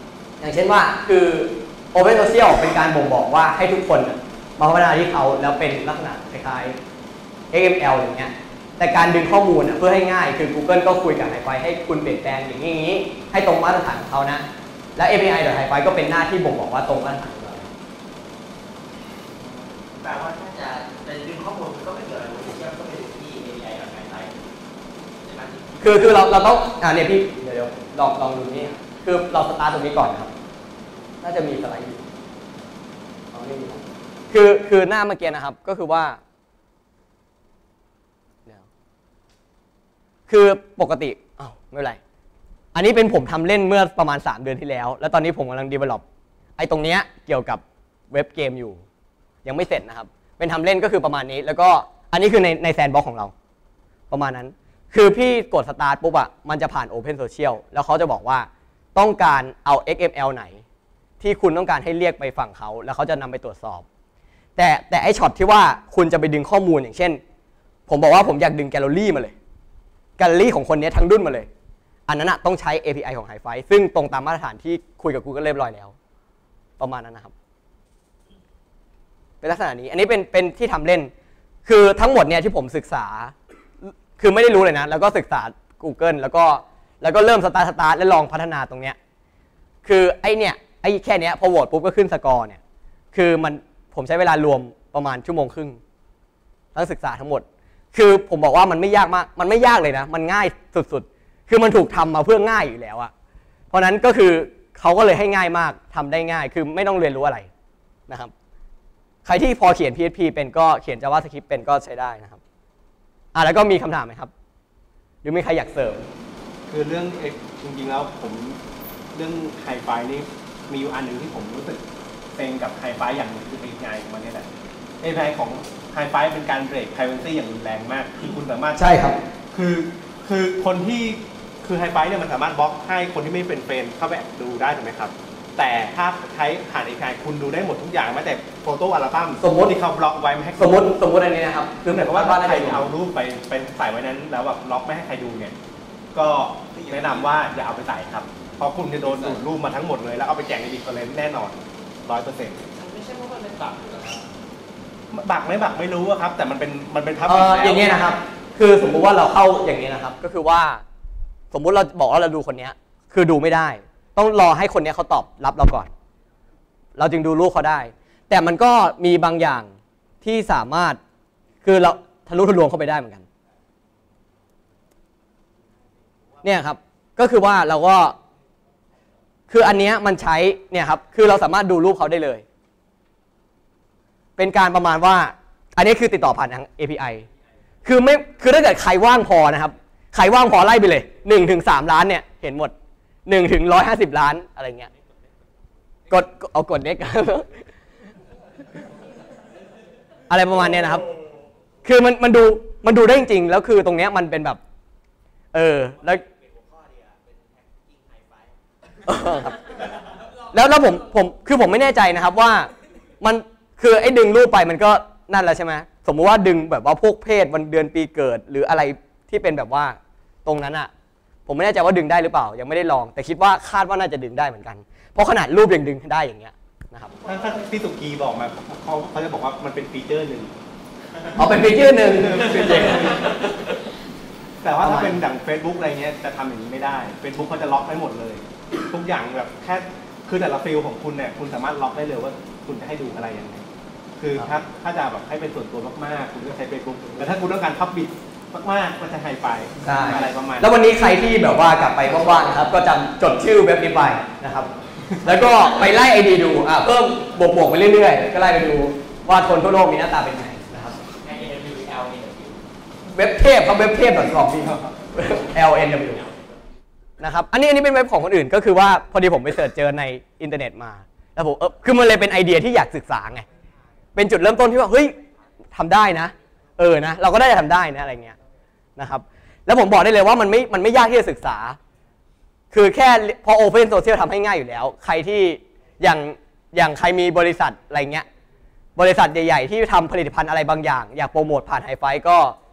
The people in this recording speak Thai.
อย่างเช่นว่าคือ Open Social เป็นการบ่งบอกว่าให้ทุกคนน่ะ มาพัฒนาที่เขาแล้วเป็นลักษณะคล้ายๆ XML อย่างเงี้ยแต่การดึงข้อมูลน่ะเพื่อให้ง่ายคือ Google ก็คุยกับไฮไฟให้คุณเปลี่ยนแปลงอย่างนี้อย่างนี้ให้ตรงมาตรฐานของเขานะ และ API โดยไฮไฟก็เป็นหน้าที่บ่งบอกว่าตรงมาตรฐานของเราแปลว่าถ้าจะจะดึงข้อมูลมันก็ไม่เกี่ยวอะไรกับโซเชียลก็ไปถึงที่ API กับไลน์ใช่ไหมคือคือเราเราต้องอ่าเนี่ยพี่เดี๋ยวเดี๋ยวลองลองดูนี่คือเราสตาร์ทตรงนี้ก่อนนะครับ น่าจะมีสไลด์อยู่เอาไม่มี คือคือหน้าเมื่อกี้นะครับก็คือว่าเดี๋ยวคือปกติอ้าวไม่เป็นไร อันนี้เป็นผมทำเล่นเมื่อประมาณ 3 เดือนที่แล้ว แล้วตอนนี้ผมกำลัง develop ไอ้ตรงเนี้ยเกี่ยวกับเว็บเกมอยู่ ยังไม่เสร็จนะครับ เป็นทำเล่นก็คือประมาณนี้ แล้วก็อันนี้คือในในแซนบ็อกของเรา ประมาณนั้น คือพี่กดสตาร์ทปุ๊บอะมันจะผ่าน Open Social แล้วเขาจะบอกว่าต้องการเอา XML ไหน ที่คุณต้องการให้เรียกไปฝั่งเขา แล้วเขาจะนำไปตรวจสอบ แต่แต่ไอช็อตที่ว่าคุณจะไปดึงข้อมูลอย่างเช่น ผมบอกว่าผมอยากดึงแกลเลอรี่มาเลย แกลเลอรี่ของคนนี้ทั้งดุนมาเลย อันนั้นอะต้องใช้ API ของ Hi-Fi ซึ่งตรงตามมาตรฐานที่คุยกับ Google เรียบร้อยแล้ว ประมาณนั้นนะครับ เป็นลักษณะนี้ อันนี้เป็นเป็นที่ทำเล่น คือทั้งหมดเนี่ยที่ผมศึกษา คือไม่ได้รู้เลยนะ แล้วก็ศึกษา Google แล้วก็แล้วก็เริ่มสตาร์ทสตาร์ทและลองพัฒนาตรงเนี้ย คือไอเนี่ยไอแค่เนี้ยพอโหวตปุ๊บก็ขึ้นสกอร์เนี่ย คือมัน ผมใช้เวลารวมประมาณชั่วโมงครึ่งทั้งศึกษาทั้งหมด คือผมบอกว่ามันไม่ยากมาก มันไม่ยากเลยนะ มันง่ายสุดๆ คือมันถูกทำมาเพื่อง่ายอยู่แล้วอะเพราะนั้นก็คือเขาก็เลยให้ง่ายมากทำได้ง่าย คือไม่ต้องเรียนรู้อะไรนะครับ ใครที่พอเขียน PHP เป็นก็เขียน JavaScript เป็นก็ใช้ได้นะครับอะแล้วก็มีคำถามไหมครับ หรือมีใครอยากเสริม คือเรื่องจริงๆแล้วผมเรื่องไฮไฟนี่มีอยู่อันหนึ่งที่ผมรู้สึก เป็นกับไฮไฟอย่างหนึงคือ API ของมันนี่แหละ API ของไฮไฟเป็นการเบรก privacy อย่างรุนแรงมากคือคุณสามารถใช่ครับ คือคือคนที่คือไฮไฟเนี่ยมันสามารถบล็อกให้คนที่ไม่เป็นเฟรนด์เข้าไปดูได้ถูกไหมครับ แต่ถ้าใช้ผ่าน API คุณดูได้หมดทุกอย่างแม้แต่โฟโต้อัลบั้มสมมุติที่เขาบล็อกไว้ไม่ให้สมมติสมมติอันนี้นะครับคือหมายความว่าถ้าใครน่จะเอารูปไปไปใส่ไว้นั้น แล้วแบบล็อกไม่ให้ใครดูเนี่ยก็แนะนำว่าอย่าเอาไปใส่ครับเพราะคุณจะโดนดูดรูปมาทั้งหมดเลยแล้วเอาไปแจกในดิสเพลนแน่นอน ร้อยเปอร์เซ็นต์มันไม่ใช่เพราะมันเป็นบักหรอกครับบักไม่บักไม่รู้อะครับ แต่มันเป็นมันเป็นทับเอ่ออย่างนี้ยนะครับ คือสมมุติว่าเราเข้าอย่างนี้นะครับ ก็คือว่า สมมุติเราบอกว่าเราดูคนเนี้ย คือดูไม่ได้ ต้องรอให้คนเนี้ยเขาตอบรับเราก่อน เราจึงดูรูปเขาได้ แต่มันก็มีบางอย่างที่สามารถคือเราทะลุทะลวงเข้าไปได้เหมือนกัน เนี่ยครับ ก็คือว่าเราก็ คืออันเนี้ยมันใช้เนี่ยครับคือเราสามารถดูรูปเขาได้เลย เป็นการประมาณว่า อันนี้คือติดต่อผ่านทาง API คือไม่คือถ้าเกิดใครว่างพอนะครับใครว่างพอไล่ไปเลย1ถึง3ล้านเนี่ยเห็นหมด1ถึง150ล้านอะไรเงี้ยกดเอากดเน็กอะไรประมาณเนี้ยนะครับ คือมันมันดูมันดูได้จริงๆแล้วคือตรงเนี้ยมันเป็นแบบ เออแล้ว แล้วแล้วผมผมคือผมไม่แน่ใจนะครับว่ามันคือไอ้ดึงรูปไปมันก็นั่นแล้วใช่ไหมสมมุติว่าดึงแบบว่าพวกเพศวันเดือนปีเกิด หรืออะไรที่เป็นแบบว่าตรงนั้นอะผมไม่แน่ใจว่าดึงได้หรือเปล่า ยังไม่ได้ลอง แต่คิดว่าคาดว่าน่าจะดึงได้เหมือนกัน เพราะขนาดรูปยังดึงได้อย่างเงี้ยนะครับถ้าถ้าพี่สุกีบอกมาเขาเขาจะบอกว่ามันเป็นฟีเจอร์หนึ่งเอาเป็นฟีเจอร์หนึ่งแต่ว่าประถ้ามาณเป็นดัง Facebook อะไรเงี้ยจะทำอย่างนี้ไม่ได้ Facebook เขาจะล็อกไว้หมดเลย ทุกอย่างแบบแค่คือแต่ละฟิลของคุณเนี่ยคุณสามารถล็อกได้เลยว่าคุณจะให้ดูอะไรยังไงคือถ้าถ้าจะแบบให้เป็นส่วนตัวมากๆ คุณก็ใช้ Facebook แต่ถ้าคุณต้องการพับบิดมากๆก็จะไฮไฟใช่อะไรประมาณ แล้ววันนี้ใครที่แบบว่ากลับไปว่างๆนะครับ ก็จำจดชื่อเว็บนี้ไปนะครับ แล้วก็ไปไล่ไอดีดูอะเพิ่มบวกบวกๆไปเรื่อยๆ ก็ไล่ไปดูว่าคนทั่วโลกมีหน้าตาเป็นไงนะครับใน AW L เนี่ยเว็บเทพครับเว็บเทพ .com พี่ครับ LNW นะครับอันนี้อันนี้เป็นเว็บของคนอื่นก็คือว่าพอดีผมไปเสิร์ชเจอในอินเทอร์เน็ตมาแล้วผมเออคือมันเลยเป็นไอเดียที่อยากศึกษาไงเป็นจุดเริ่มต้นที่ว่าเฮ้ยทำได้นะ เออนะ เราก็ได้จะทำได้นะอะไรเงี้ยนะครับ แล้วผมบอกได้เลยว่ามันไม่มันไม่ยากที่จะศึกษา คือแค่พอ Open Social ทำให้ง่ายอยู่แล้ว ใครที่อย่างอย่างใครมีบริษัทอะไรเงี้ยบริษัทใหญ่ ๆ ที่ทำผลิตภัณฑ์อะไรบางอย่าง อยากโปรโมทผ่านไฮไฟก็